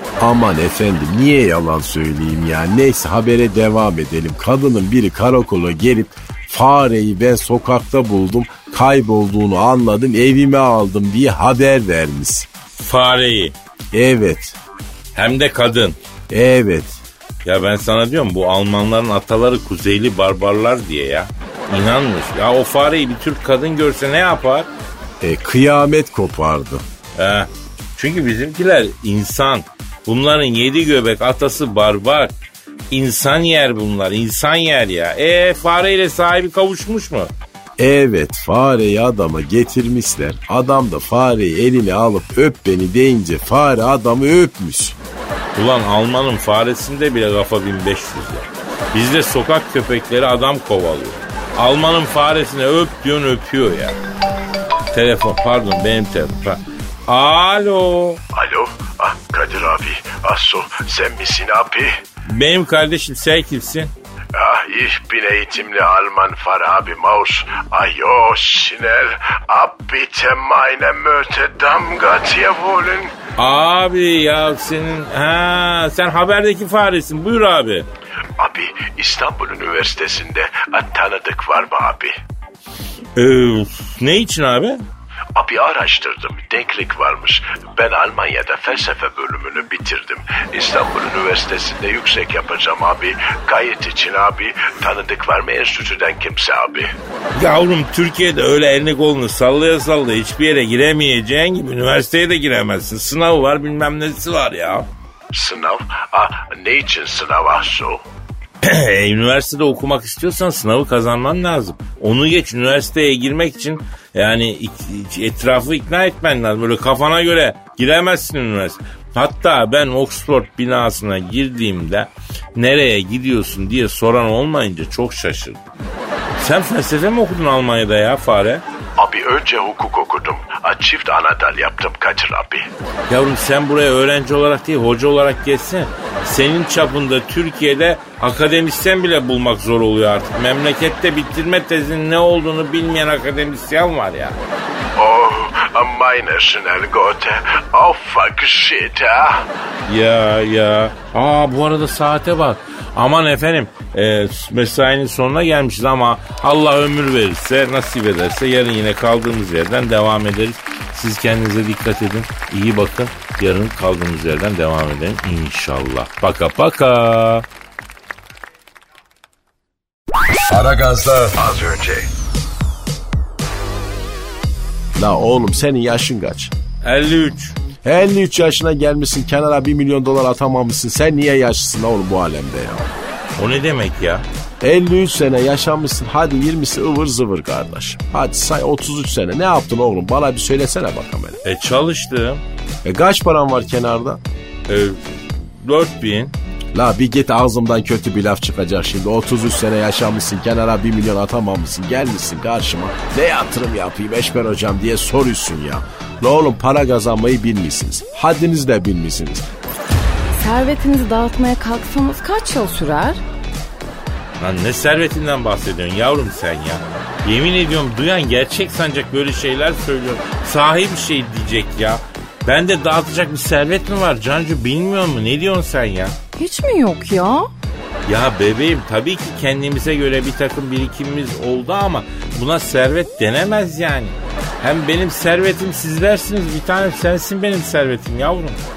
Aman efendim niye yalan söyleyeyim ya. Neyse habere devam edelim. Kadının biri karakola gelip fareyi ben sokakta buldum kaybolduğunu anladım evime aldım diye haber vermiş. Fareyi. Evet. Hem de kadın. Evet. Ya ben sana diyorum bu Almanların ataları kuzeyli barbarlar diye ya. İnanmıyorsun. Ya o fareyi bir Türk kadın görse ne yapar? E, kıyamet kopardı. He. Çünkü bizimkiler insan. Bunların yedi göbek atası barbar. İnsan yer bunlar. insan yer ya. E fareyle sahibi kavuşmuş mu? Evet fareyi adama getirmişler. Adam da fareyi eline alıp öp beni deyince fare adamı öpmüş. Ulan Alman'ın faresinde bile kafa 1500 ya. Bizde sokak köpekleri adam kovalıyor. Alman'ın faresine öp diyorsun öpüyor ya. Telefon pardon benim telefon. Alo. Alo, ah Kadir abi, Asso sen misin abi? Benim kardeşim sen kimsin? Ah, ich bin eğitimli Alman Farabi Maus. Ayo, schnell, ab bitte meine Möte Damgat wollen. Abi ya senin ha sen haberdeki faresin buyur abi. Abi İstanbul Üniversitesi'nde tanıdık var mı abi? Ee, ne için abi? Abi araştırdım. Denklik varmış. Ben Almanya'da felsefe bölümünü bitirdim. İstanbul Üniversitesi'nde yüksek yapacağım abi. Kayıt için abi. Tanıdık var mı enstitüden kimse abi? Yavrum Türkiye'de öyle elini kolunu sallaya sallaya hiçbir yere giremeyeceğin gibi üniversiteye de giremezsin. Sınavı var bilmem nesi var ya. Sınav? Ah, ne için sınav Asu? Üniversitede okumak istiyorsan sınavı kazanman lazım. Onu geç üniversiteye girmek için yani etrafı ikna etmen lazım. Böyle kafana göre giremezsin üniversite. Hatta ben Oxford binasına girdiğimde nereye gidiyorsun diye soran olmayınca çok şaşırdım. Sen felsefe mi okudun Almanya'da ya fare? Abi önce hukuk okudum. Çift anadal yaptım Kadir abi. Yavrum sen buraya öğrenci olarak değil hoca olarak gelsin. Senin çapında Türkiye'de akademisyen bile bulmak zor oluyor artık. Memlekette bitirme tezinin ne olduğunu bilmeyen akademisyen var ya. Oh, meine Schnellgote. Oh fuck shit ha. Ya ya. Aa bu arada saate bak. Aman efendim e, mesainin sonuna gelmişiz ama Allah ömür verirse nasip ederse yarın yine kaldığımız yerden devam ederiz. Siz kendinize dikkat edin. iyi bakın. Yarın kaldığımız yerden devam edelim inşallah. Paka paka. Ara gazda Az önce. La oğlum senin yaşın kaç? 53. 53 yaşına gelmişsin kenara 1 milyon dolar atamamışsın. Sen niye yaşlısın oğlum bu alemde ya? O ne demek ya? 53 sene yaşamışsın hadi 20'si ıvır zıvır kardeş. Hadi say 33 sene ne yaptın oğlum bana bir söylesene bakalım. E çalıştım. E kaç paran var kenarda? E, 4000. La bir git ağzımdan kötü bir laf çıkacak şimdi. 33 sene yaşamışsın kenara 1 milyon atamamışsın. Gelmişsin karşıma. Ne yatırım yapayım Eşber hocam diye soruyorsun ya. La oğlum para kazanmayı bilmişsiniz. Haddinizi de bilmişsiniz. Servetinizi dağıtmaya kalksanız kaç yıl sürer? Lan ne servetinden bahsediyorsun yavrum sen ya? Yemin ediyorum duyan gerçek sancak böyle şeyler söylüyor. Sahi bir şey diyecek ya. Bende dağıtacak bir servet mi var Cancu bilmiyor mu? Ne diyorsun sen ya? Hiç mi yok ya? Ya bebeğim tabii ki kendimize göre bir takım birikimimiz oldu ama buna servet denemez yani. Hem benim servetim sizlersiniz bir tanem sensin benim servetim yavrum.